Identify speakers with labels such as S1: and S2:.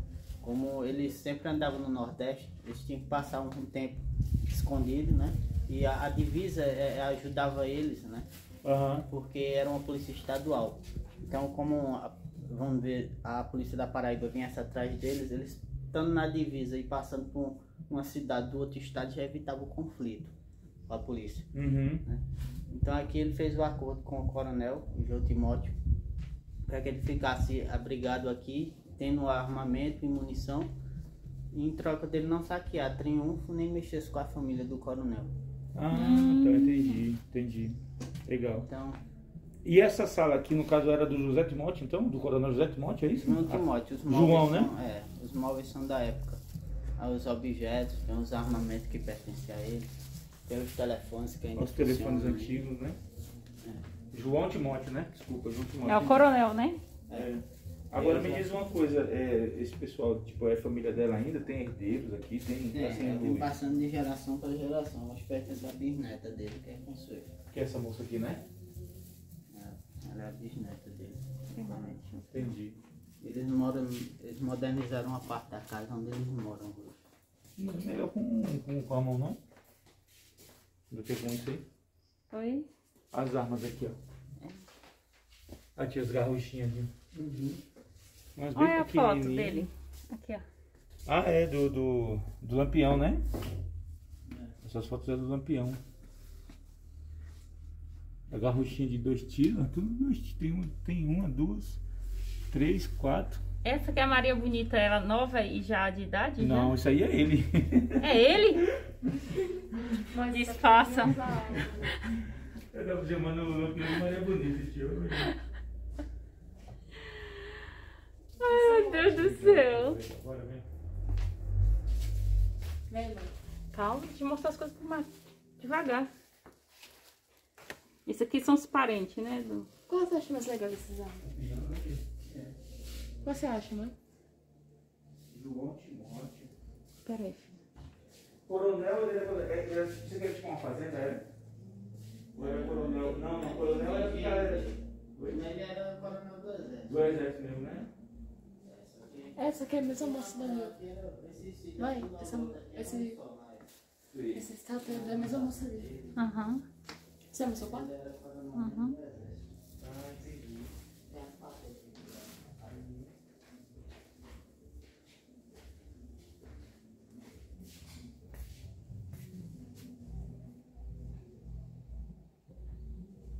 S1: Como eles sempre andavam no Nordeste, eles tinham que passar um tempo escondido, né? E a, a divisa é, é, ajudava eles, né?
S2: Aham.
S1: Porque era uma polícia estadual. Então, como a- vamos ver, a polícia da Paraíba viesse atrás deles, eles estando na divisa e passando por uma cidade do outro estado já evitava o conflito com a polícia.
S2: Uhum.
S1: Então aqui ele fez o acordo com o coronel, o João Timóteo, para que ele ficasse abrigado aqui, tendo armamento e munição, e em troca dele não saquear triunfo nem mexesse com a família do coronel.
S2: Ah, então entendi, entendi. Legal.
S1: Então,
S2: E essa sala aqui, no caso, era do José Timote, então? Do coronel José Timote, é isso?
S1: João Timóteo, os
S2: João, né?
S1: são, é, os móveis são da época. Os objetos, tem os armamentos que pertencem a ele, tem os telefones que ainda
S2: Os telefones
S1: funcionam.
S2: antigos, né? João Timóteo, né? Desculpa, João Timóteo.
S3: É o coronel, né?
S2: É. Agora me diz uma coisa, é, esse pessoal, tipo, é família dela ainda? Tem herdeiros aqui? Tem,
S1: É,
S2: assim,
S1: é, vem
S2: luz?
S1: passando de geração para geração, mas pertence à bisneta dele, que é Consuelo.
S2: Que é essa moça aqui, né?
S1: É, Ela é a bisneta dele.
S2: Entendi.
S1: Eles moram, eles modernizaram uma parte da casa onde eles moram hoje.
S2: Mas melhor com, com, com a mão, não? Do que com isso aí.
S3: Oi?
S2: As armas aqui, ó. Aqui as garruchinhas aqui. Mas bem
S3: Olha a foto dele. Aqui, ó.
S2: Ah, é, do, do, do Lampião, né? Essas fotos é do Lampião. A garruchinha de dois tiros, tudo dois tiros. Tem, uma- tem uma, duas, três, quatro.
S3: Essa que é a Maria Bonita, ela nova e já de idade?
S2: Não, isso aí é ele.
S3: É ele? Disfarça.
S2: Eu tava chamando o Lula de Maria Bonita, tio.
S3: Ai, meu Deus do céu.
S2: Bora, vem.
S3: Calma, deixa eu mostrar as coisas pro Marcos. Devagar. Esse aqui são os parentes, né? Do...
S4: Qual você acha mais legal desses? Qual você acha, mãe?
S2: João Timóteo.
S3: Pera aí, filho.
S2: Coronel, ele era. ele era- Você quer tipo uma fazenda, era? Ou era coronel? Não, não, coronel era o cara
S1: Ele era coronel do exército.
S2: do exército mesmo, né?
S4: Essa aqui é a mesma moça da minha. Mãe, essa, esse, esse estátua é da mesma moça dele.
S3: Aham,
S4: Você ama seu pai?